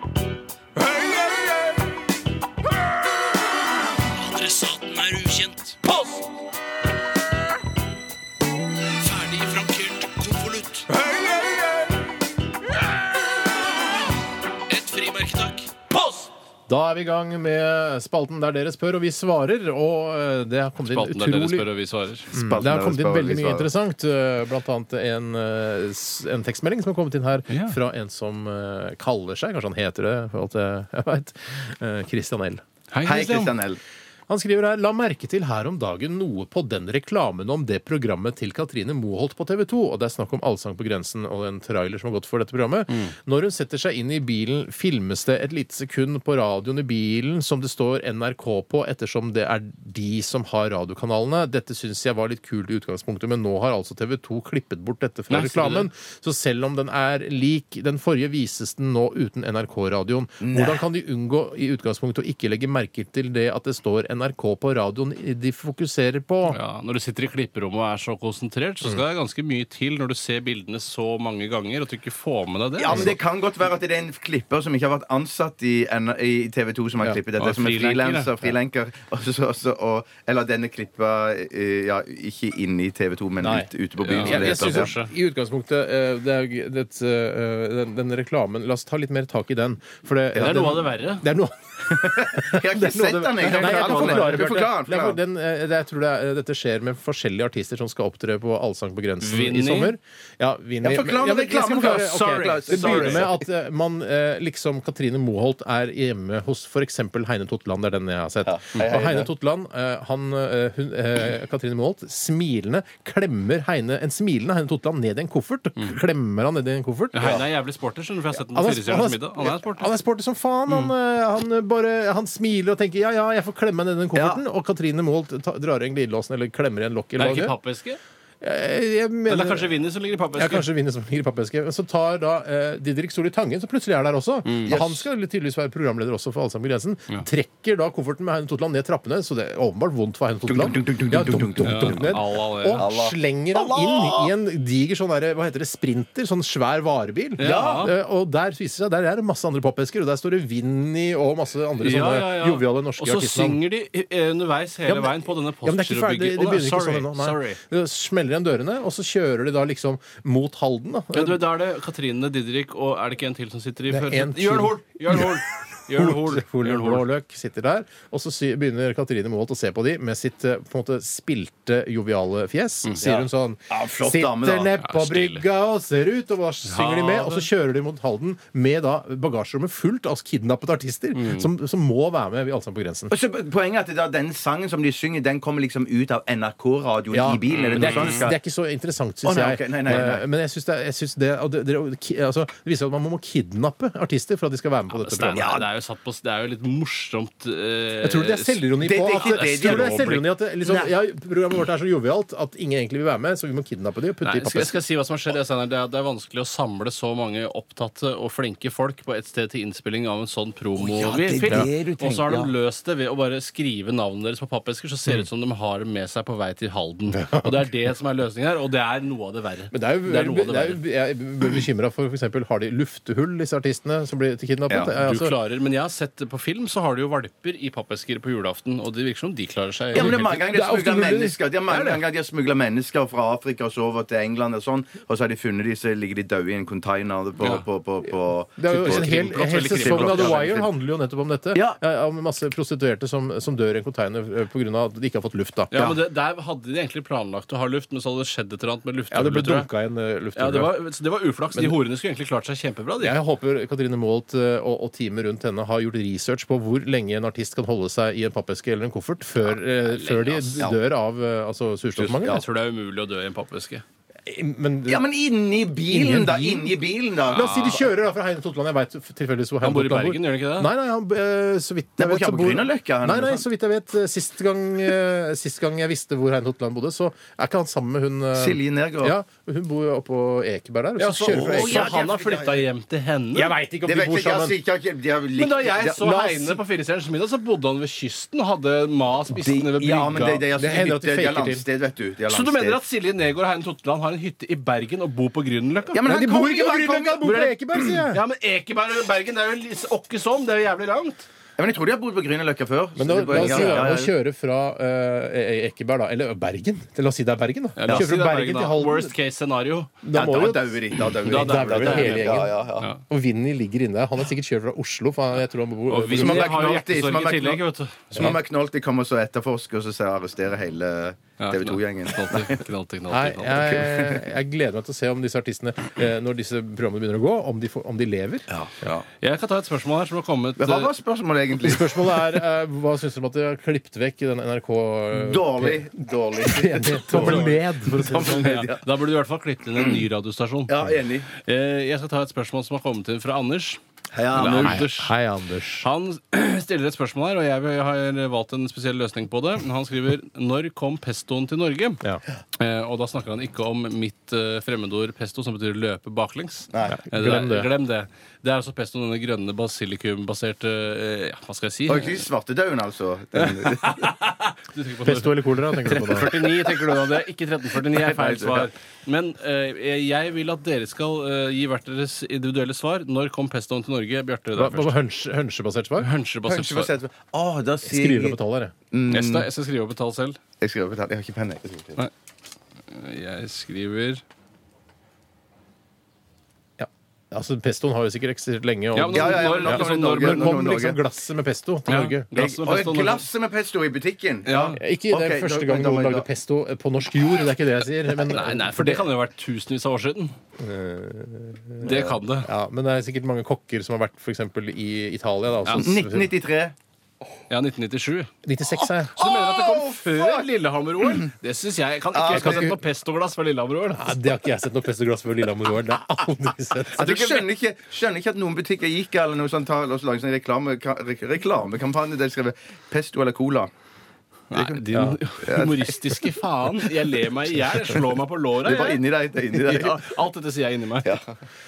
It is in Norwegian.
Da er vi i gang med spalten der dere spør og vi svarer. Og eh, det har kommet Spalten der inn dere utrolig spør og vi svarer. Mm, Det har kommet inn veldig mye interessant, eh, blant annet en, eh, s- en tekstmelding som har kommet inn her Ja. fra en som eh, kaller seg, kanskje han heter det, for alt jeg- jeg vet, eh, Christian L. Hei, Hei, Christian L. Han skriver her La merke til her om dagen noe på den reklamen om det programmet til Katrine Moholt på TV 2, og det er snakk om Allsang på grensen og en trailer som har gått for dette programmet. Når hun setter seg inn i bilen, filmes det et lite sekund på radioen i bilen som det står NRK på, ettersom det er de som har radiokanalene. Dette syns jeg var litt kult i utgangspunktet, men nå har altså TV 2 klippet bort dette fra Nei, ser du det? reklamen. Så selv om den er lik den forrige, vises den nå uten NRK-radioen. Hvordan kan de unngå i utgangspunktet å ikke legge merke til det at det står NRK på radioen de fokuserer på? Ja, når du sitter i klipperommet og er så konsentrert, så skal Mm. det ganske mye til når du ser bildene så mange ganger at du ikke får med deg det. Ja, men Altså- Det kan godt være at det er en klipper som ikke har vært ansatt i, N- i TV 2, som har Ja. klippet dette. Og Som en frilenker, ja. frilanser. frilenker og så- så- så- og- Eller denne klippa eh, ja, ikke inne i TV 2, men Nei. ut, ute på Ja, byen. som Jeg, det jeg synes heter. kanskje. at I utgangspunktet eh, det er, jo g- det, eh, den, den reklamen La oss ta litt mer tak i den. For det, Det er den- noe av det verre. Det er noe Jeg har ikke sett den, jeg. Nei, jeg kan Forklar den. forklare, Du forklarer Bjarte. den, Det er for- forklarer den. den, eh, Jeg tror det er, dette skjer med forskjellige artister som skal opptre på Allsang på grensen Vinni. i sommer. Ja, Vinni. Ja, forklar Men- ja, men den jeg skal reklamen forklare. først. Ok. Sorry. Det begynner Sorry. med at eh, man eh, liksom Katrine Moholt er hjemme hos f.eks. Heine Totland. Det er den jeg har sett. Hei, Og Heine Totland, eh, han, eh, hun, eh, Katrine Moholt, smilende klemmer Heine, en smilende Heine Totland ned i en koffert. Klemmer han ned i en koffert. Mm. Heine er jævlig sporty, skjønner du, for jeg har sett den Han på er, han, Firestjerners middag. Han er er, sporty. Mm. han er sporty som faen. Han, eh, han, bare, han smiler og tenker 'ja, ja, jeg får klemme ned den kofferten'. Og Katrine Moholt ta- drar igjen glidelåsen eller klemmer igjen lokket. Det eller er ikke hva det er. pappeske? Jeg, jeg Eller mener, det er kanskje Vinni som ligger i ja, pappeske? kanskje vinner som ligger i pappeske. Men så tar da eh, Didrik Solli Tangen, som plutselig er der også Mm. og Han skal tydeligvis være programleder også for Allsang på grensen. Trekker da kofferten med Heine Totland ned trappene, så det er åpenbart vondt for Heine Totland. dunk, dunk, dunk, Ja, dunk, dunk, dunk, dunk, dunk, ned. Allah, det. Og slenger han inn i en diger sånn derre, hva heter det, sprinter, sånn svær varebil. Ja. Eh, Og der viser det seg, der er det masse andre poppesker, og der står det Vinni og masse andre Ja, sånne ja, ja. joviale norske Og så artister. synger de eh, underveis hele men- veien på denne Ja, men det er ikke postgirobygget. ferdig, de begynner ikke sorry, sånn ennå. nei. sorry. De Smeller igjen dørene, og så kjører de da liksom mot Halden. Ja, Da. du, da er det Katrine Didrik, og er det ikke en til som sitter i Det er en førersetet? til. Jørn Hoel! Jørn Hoel! Jørn Hoel. Hol Jørn Hoel. Blåløk sitter der, og så sy- begynner Katrine Moholt å se på de med sitt eh, på en måte spilte, joviale fjes. Sier hun sånn Mm. Ja, flott dame, da. Sitter ned på Ja, stilig. brygga og ser ut, og hva synger de med? Og så kjører de mot Halden med da bagasjerommet fullt av kidnappede artister som, som må være med i Allsang på grensen. Mm. Og så Poenget er at det er den sangen som de synger, den kommer liksom ut av NRK-radioen Ja, i bilen. Er det, men det, noe er sånt? ikke, det er ikke så interessant, Å, syns nei, jeg. ok, nei, nei, nei. Eh, Men jeg syns det, jeg synes det, og det, det, og ki- altså, det viser at man må kidnappe artister for at de skal være med på dette Stein, programmet. det er jo satt på Det er jo litt morsomt eh, Jeg tror det er selvironi Det- det på er at, ikke det de jeg tror det er lover. selvironi at det, liksom, Nei. ja, Programmet vårt er så jovialt at ingen egentlig vil være med, så vi må kidnappe de og putte Nei, de i skal, jeg pappesk. skal si hva som har skjedd. jeg, Steinar. Det er, det er vanskelig å samle så mange opptatte og flinke folk på et sted til innspilling av en sånn Å, ja, det er promofilm. det du tenker, og så har de ja. løst det ved å bare skrive navnet deres på pappesker, så ser det ut som de har dem med seg på vei til Halden. Og det er det som er løsningen her, og det er noe av det verre. Men det er jo, Det er noe av det det er jo, jeg blir bekymra for f.eks. har de luftehull, disse artistene som blir kidnappet? Ja, du Eh, Du altså- klarer, men jeg har sett det på film, så har du jo valper i pappesker på julaften, og det virker som de klarer seg. Ja, men det er mange ganger de Det er har smugla ofte mulig. mennesker. De har mange ganger de har smuglet mennesker fra Afrika og så over til England og sånn, og så har de funnet de, så ligger de døde i en container på, Ja. på, på, på Det er jo på- en hel, krimplott, hel veldig sesong av krimplott, The ja, Wire veldig. handler jo nettopp om dette. Ja. Eh, Om masse prostituerte som, som dør i en container eh, pga. at de ikke har fått luft. da. Ja, men det, Der hadde de egentlig planlagt å ha luft, men så hadde det skjedd et eller annet med Ja, det ble lufthulet. tror jeg. dunka i en eh, lufthull. ja, det, var- så det var uflaks. De horene skulle egentlig klart seg kjempebra. De. Jeg håper Katrine Moholt eh, og, og teamet rundt henne har gjort research på hvor lenge en artist kan holde seg i en pappeske eller en koffert før, eh, før de ass. dør av eh, altså, surstoffmangel. Jeg tror det er umulig å dø i en pappeske. Men, Ja, men inni bilen, da! bilen? Inni bilen, da! La oss si de kjører da fra Heine Totland. Jeg vet tilfeldigvis hvor Heine Han bor i Totland Bergen, gjør han ikke det? Nei, nei, han, eh, så vidt Nei, jeg vet, bor ikke så han på Grünerløkka, Nei, han, nei, eller noe så vidt jeg vet, eh, sist gang, eh, sist gang jeg visste hvor Heine Totland bodde, så er ikke han sammen med hun eh, Silje Nergård. Ja, hun bor jo oppå Ekeberg Ja, der. Og så, så, kjører fra å, Ekeberg. ja, han har flytta hjem til henne? Jeg veit ikke om Det de vet bor ikke, jeg, altså, sammen. ikke, ikke, de har likt- Men da jeg de- så La oss- Heine på Firestjerners middag, så bodde han ved kysten og hadde mas spissende ved de- Ja, men brygga. det, det, er- Det hender at de de har faker til. landsted, vet du. De har så du landsted. mener at Silje Negård og Heine Totland har en hytte i Bergen og bor på Grünerløkka? Ja, men Nei, de han bor kommer ikke jo, på han Grünerløkka, de kommer- bor på Ekeberg, sier jeg. Ja, men Ekeberg og Bergen, det er jo litt- åkke som. Det er jo jævlig langt. Ja, men jeg tror de har bodd på Grünerløkka før. så Men da, det er la bare- oss ja, si da, ja, ja. å kjøre fra eh, Ekeberg, da, eller Bergen til- La oss si det er Bergen, da. Ja, la oss kjøre si det fra er Bergen da. til Halden. Worst case scenario. Da må ja, jo da dauer de. Da dauer Da de. dauer dauer vel hele Ja, gjengen. ja, ja. Ja. Og Vinny ligger inne. Han er sikkert kjørt fra Oslo. For han- jeg tror han bor Og vi Som om har jo McNulty, som om hjertesorg i McNulty. tillegg, vet du. Så må McNulty komme og så etterforske og så se- arrestere hele Ja, TV 2-gjengen. Knalter, knalter, Nei, knalter, knalter. jeg, jeg gleder meg til å se om disse artistene, eh, når disse programmene begynner å gå, om de, får, om de lever. Jeg kan ta et spørsmål her som har kommet eh, Hva var spørsmålet egentlig? Spørsmålet er eh, hva syns du om at de har klippet vekk den NRK Dårlig. Dårlig. Tommel ned! for å si det sånn. Ja, Da burde du i hvert fall klippet inn en ny radiostasjon. Ja, enig. Eh, Jeg skal ta et spørsmål som har kommet inn fra Anders. Heia, Eller Anders. Anders. Hei, Anders. Han stiller et spørsmål her, og jeg har valgt en spesiell løsning på det. Han skriver 'Når kom pestoen til Norge?' Ja. Eh, og da snakker han ikke om mitt eh, fremmedord pesto, som betyr løpe baklengs. Nei. Eh, Glem det. er, glem det. Det er altså pestoen, denne grønne basilikumbaserte eh, Ja, hva skal jeg si? Og ikke svartedauden, altså. Den, Du tenker på- Pesto eller kolera, tenker du på da? 1349 tenker du da, det er ikke 1349 er Nei, feil nei, svar. Men eh, jeg vil at dere skal eh, gi hvert deres individuelle svar. Når kom pestoen til Norge? Bjarte, det Hva, er hva, først. hønsje- Hønsjebasert svar? Hønsjebasert Mm. svar. Kanskje oh, da sier Skriver jeg og betaler, jeg. Jeg skal, jeg skal skrive og betale selv. Jeg skriver og betaler. Jeg har ikke penn. jeg. Jeg skriver Ja. Altså, pestoen har jo sikkert eksistert lenge. Og Ja, men Ja, ja, ja, når, nå altså, kommer når, Norge. Når når, kom Norge. liksom glasset med pesto til Ja. Norge? Glasset med pesto Og et og Norge. glass med pesto i butikken! Ja. Ikke, det er Ok, første da- gang da- noen da- lagde pesto på norsk jord. Det er ikke det jeg sier. Men, Nei, nei, for det Eh, kan jo ha vært tusenvis av år siden. Det kan det. ja, men det er sikkert mange kokker som har vært for eksempel, i Italia. Da, også. 1993. Ja, 1997. 96 er jeg. Så du mener at det kom før Lillehammer-OL? Det syns jeg. Jeg kan ikke huske å ha sett noe pestoglass fra Lillehammer-OL. Nei, det har ikke jeg sett noe pestoglass før Lillehammer OL. Det har jeg aldri sett. Altså, jeg skjønner ikke, skjønner ikke at noen butikker gikk eller noe sånt, og så laget en reklame, ka- re- reklamekampanje der de skrev 'Pesto eller cola'. Nei, din humoristiske faen. Jeg ler meg i hjel. Jeg slår meg på låra. Det var jeg. inni deg. Det er inni deg. Ja, Alt dette sier jeg inni meg.